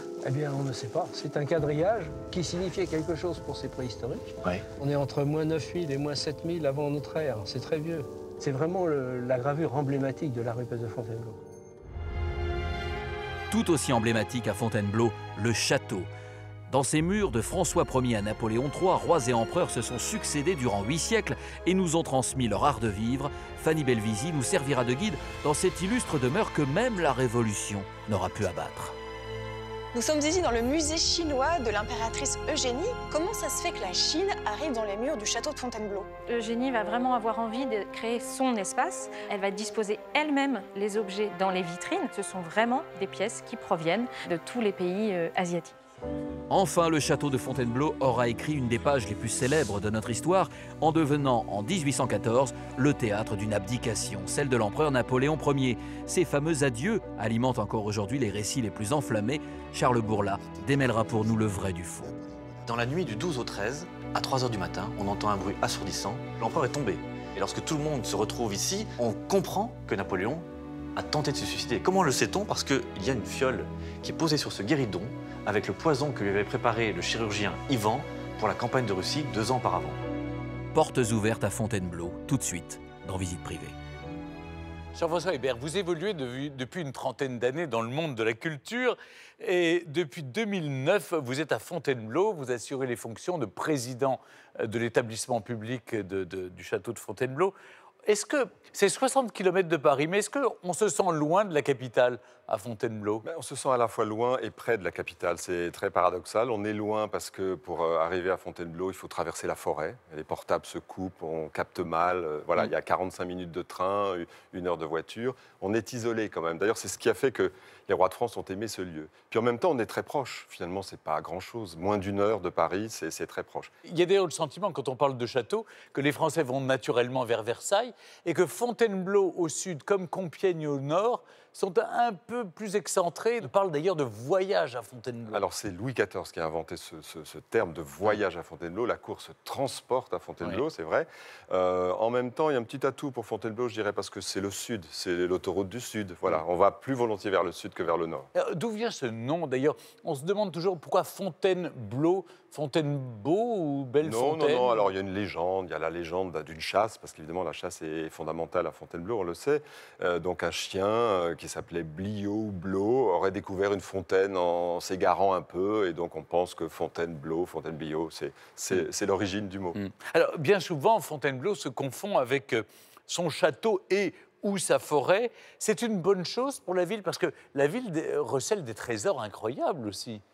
Eh bien, on ne sait pas. C'est un quadrillage qui signifiait quelque chose pour ces préhistoriques. On est entre moins 9000 et moins 7000 avant notre ère. C'est très vieux. C'est vraiment la gravure emblématique de la rue de Fontainebleau. Tout aussi emblématique à Fontainebleau, le château. Dans ces murs de François Ier à Napoléon III, rois et empereurs se sont succédés durant huit siècles et nous ont transmis leur art de vivre. Fanny Belvisi nous servira de guide dans cette illustre demeure que même la Révolution n'aura pu abattre. Nous sommes ici dans le musée chinois de l'impératrice Eugénie. Comment ça se fait que la Chine arrive dans les murs du château de Fontainebleau? Eugénie va vraiment avoir envie de créer son espace. Elle va disposer elle-même les objets dans les vitrines. Ce sont vraiment des pièces qui proviennent de tous les pays euh, asiatiques. Enfin, le château de Fontainebleau aura écrit une des pages les plus célèbres de notre histoire en devenant en 1814 le théâtre d'une abdication, celle de l'empereur Napoléon Ier. Ces fameux adieux alimentent encore aujourd'hui les récits les plus enflammés. Charles Bourla démêlera pour nous le vrai du faux. Dans la nuit du 12 au 13, à 3 h du matin, on entend un bruit assourdissant. L'empereur est tombé. Et lorsque tout le monde se retrouve ici, on comprend que Napoléon a tenté de se suicider. Comment le sait-on? Parce qu'il y a une fiole qui est posée sur ce guéridon avec le poison que lui avait préparé le chirurgien Ivan pour la campagne de Russie deux ans auparavant. Portes ouvertes à Fontainebleau, tout de suite, dans Visite privée. Jean-François Hébert, vous évoluez depuis une trentaine d'années dans le monde de la culture et depuis 2009, vous êtes à Fontainebleau, vous assurez les fonctions de président de l'établissement public du château de Fontainebleau. Est-ce que c'est 60 km de Paris, mais est-ce qu'on se sent loin de la capitale à Fontainebleau? Ben, On se sent à la fois loin et près de la capitale. C'est très paradoxal. On est loin parce que pour euh, arriver à Fontainebleau, il faut traverser la forêt. Les portables se coupent, on capte mal. Euh, voilà, il y a 45 minutes de train, une heure de voiture. On est isolé quand même. D'ailleurs, c'est ce qui a fait que les rois de France ont aimé ce lieu. Puis en même temps, on est très proche. Finalement, c'est pas grand-chose. Moins d'une heure de Paris, c'est très proche. Il y a d'ailleurs le sentiment, quand on parle de château, que les Français vont naturellement vers Versailles et que Fontainebleau au sud, comme Compiègne au nord, sont un peu plus excentrés. On parle d'ailleurs de voyage à Fontainebleau. Alors c'est Louis XIV qui a inventé ce, terme de voyage à Fontainebleau. La cour se transporte à Fontainebleau, c'est vrai. Euh, en même temps, il y a un petit atout pour Fontainebleau, je dirais, parce que c'est le sud, c'est l'autoroute du sud. Voilà, on va plus volontiers vers le sud que vers le nord. D'où vient ce nom d'ailleurs? On se demande toujours pourquoi Fontainebleau? Fontainebleau ou Bellefontaine? Non, non, non. Alors il y a une légende. Il y a la légende d'une chasse, parce qu'évidemment la chasse est fondamentale à Fontainebleau, on le sait. Euh, donc un chien euh, qui s'appelait Blio ou Blo aurait découvert une fontaine en s'égarant un peu, et donc on pense que Fontainebleau, Fontainebleau, c'est l'origine du mot. Hmm. Alors bien souvent, Fontainebleau se confond avec euh, son château et ou sa forêt. C'est une bonne chose pour la ville parce que la ville recèle des trésors incroyables aussi.